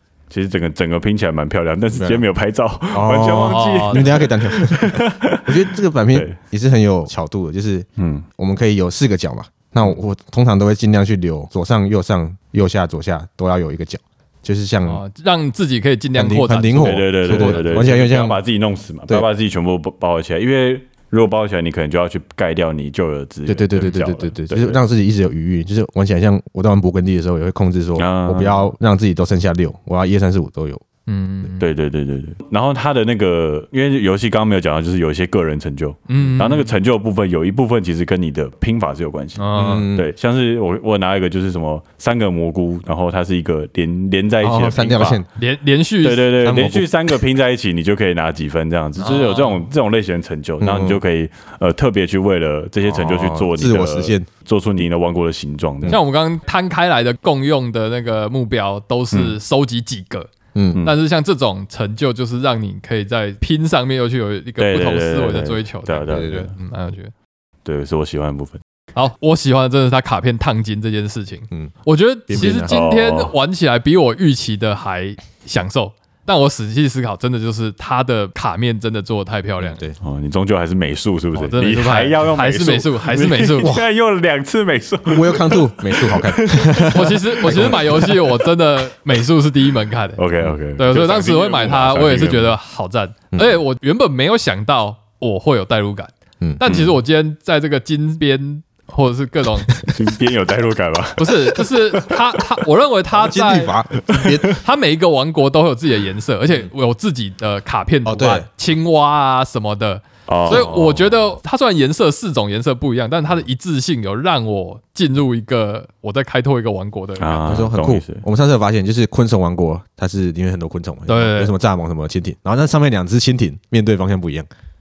其实整个整个拼起来蛮漂亮，但是今天没有拍照，哦完全忘记。哦你们等一下可以 单挑。我觉得这个板对拼也是很有巧度的，就是嗯我们可以有四个角嘛。那我我通常都会尽量去留左上、右上、右下、左下都要有一个角，就是像哦，让自己可以尽量很灵扩展很灵活，对对对对对对对，完全有点不要像把自己弄死嘛，不对要把自己全部包包起来，因为如果包起来，你可能就要去盖掉你旧有的资源对对对对跟对角对了对对，就是让自己一直有余裕，就是玩起来像我在玩勃艮第的时候，也会控制说，啊我不要让自己都剩下六，我要一二三四五都有。嗯对对对对对。然后它的那个，因为游戏刚刚没有讲到，就是有一些个人成就，嗯然后那个成就的部分有一部分其实跟你的拼法是有关系。啊，嗯，对，像是我我拿一个就是什么三个蘑菇，然后它是一个连连在一起的拼哦，法，三条线，连连续对对对，三蘑菇连续三个拼在一起，你就可以拿几分这样子，就是有这哦种这种类型的成嗯就，然后你就可以呃特别去为了这些成就去做你的哦自我实现，做出你的王国的形状这样。像我们刚刚摊开来的共用的那个目标都是收集几个，嗯，但是像这种成就，就是让你可以在拼上面又去有一个对不对同思维对的对追求。对啊对啊对对对，嗯，蛮有趣的。对，是我喜欢的部分。好，我喜欢的真的是他卡片烫金这件事情。嗯嗯，我觉得其实今天边边的哦玩起来比我预期的还享受，但我仔细思考，真的就是他的卡面真的做的太漂亮了。对哦，你终究还是美术是不哦是？真的你是太还要用还是美术还是美术你 现在用了两次美术。我有抗住，美术好 看，我其 实我其实买游戏，我真的美术是第一门哦槛的。 OK OK，对，所以当时会买它，我也是觉得好赞，而且我原本没有想到我会有代入感。嗯嗯，但其实我今天在这个金边或者是各种，？金边有代入感吧不是，就是他他，我认为他哦金体在罚，别他每一个王国都会有自己的颜色，而且有自己的卡片图嗯哦对案，青蛙啊什么的。哦所以我觉得它虽然颜色四种颜色不一样，但它的一致性有让我进入一个我在开拓一个王国的感觉。啊我说很懂酷意思。我们上次有发现，就是昆虫王国，它是里面很多昆虫嘛，对对对有什么蚱蜢、什么蜻蜓，然后那上面两只蜻蜓面对方向不一样，